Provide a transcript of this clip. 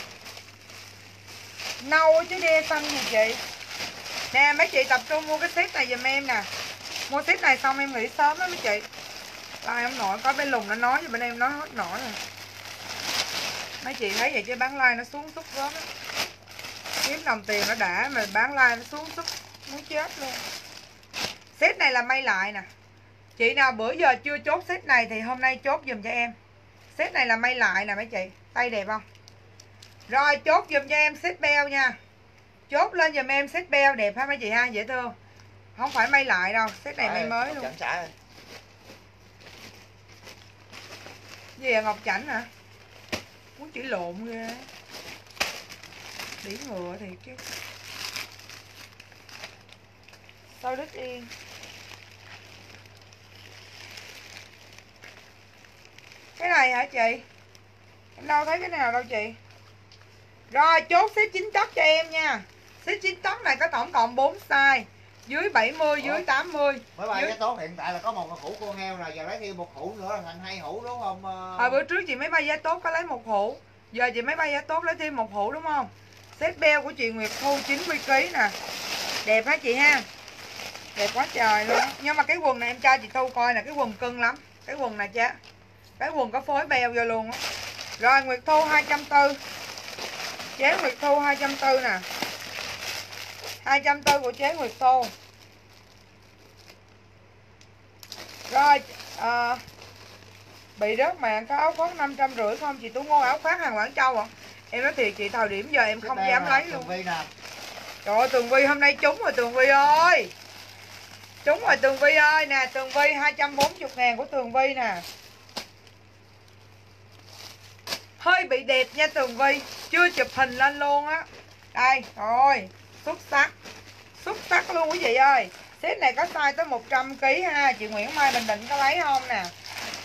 Nâu chứ đe xanh gì chị. Nè mấy chị tập trung mua cái set này giùm em nè. Mua set này xong em nghỉ sớm đó mấy chị. Ai không nổi có bên lùng nó nói cho bên em nói hết nổi rồi. Mấy chị thấy vậy chứ bán like nó xuống xúc gớm á. Kiếm đồng tiền nó đã mà bán like nó xuống xúc Muốn chết luôn. Set này là may lại nè Chị nào bữa giờ chưa chốt set này thì hôm nay chốt giùm cho em. Set này là may lại nè mấy chị. Tay đẹp không? Rồi chốt giùm cho em set beo nha. Chốt lên giùm em set beo đẹp ha mấy chị ha Dễ thương. Không phải may lại đâu Set này may mới luôn. Gì à Ngọc Chảnh hả? Muốn chữ lộn ghê. Đĩ ngựa thiệt chứ Sao đứt yên Cái này hả chị? Em đâu thấy cái nào đâu chị? Rồi chốt xếp chín tóc cho em nha. Xếp chín tóc này có tổng cộng 4 size. Dưới 70, dưới Ủa? 80 Mới bay Dưới- cái tốt hiện tại là có một hũ con heo rồi Giờ lấy thêm một hũ nữa là thành hai hũ đúng không ờ? Hồi bữa trước chị mấy bay giá tốt có lấy một hũ. Giờ chị mấy bay giá tốt lấy thêm một hũ đúng không? Set beo của chị Nguyệt Thu 90kg nè. Đẹp hả chị ha? Đẹp quá trời luôn. Nhưng mà cái quần này em cho chị Thu coi nè Cái quần cưng lắm. Cái quần này chứ Cái quần có phối beo vô luôn á. Rồi Nguyệt Thu 240 Chế Nguyệt Thu 240 nè. 240 của chế Nguyệt Thu. Rồi à, Bị rớt mạng có áo khoác 550 không? Chị Tú Ngô áo khoác hàng Quảng Châu ạ. Em nói thiệt chị thời điểm giờ em không dám lấy luôn. Trời ơi Tường Vi hôm nay trúng rồi Tường Vi ơi. Trúng rồi Tường Vi ơi. Nè Tường Vi 240 ngàn của Tường Vi nè Hơi bị đẹp nha Tường Vi. Chưa chụp hình lên luôn á. Đây, rồi. Xuất sắc. Xuất sắc luôn quý vị ơi. Xếp này có size tới 100kg ha. Chị Nguyễn Mai Bình Định có lấy không nè?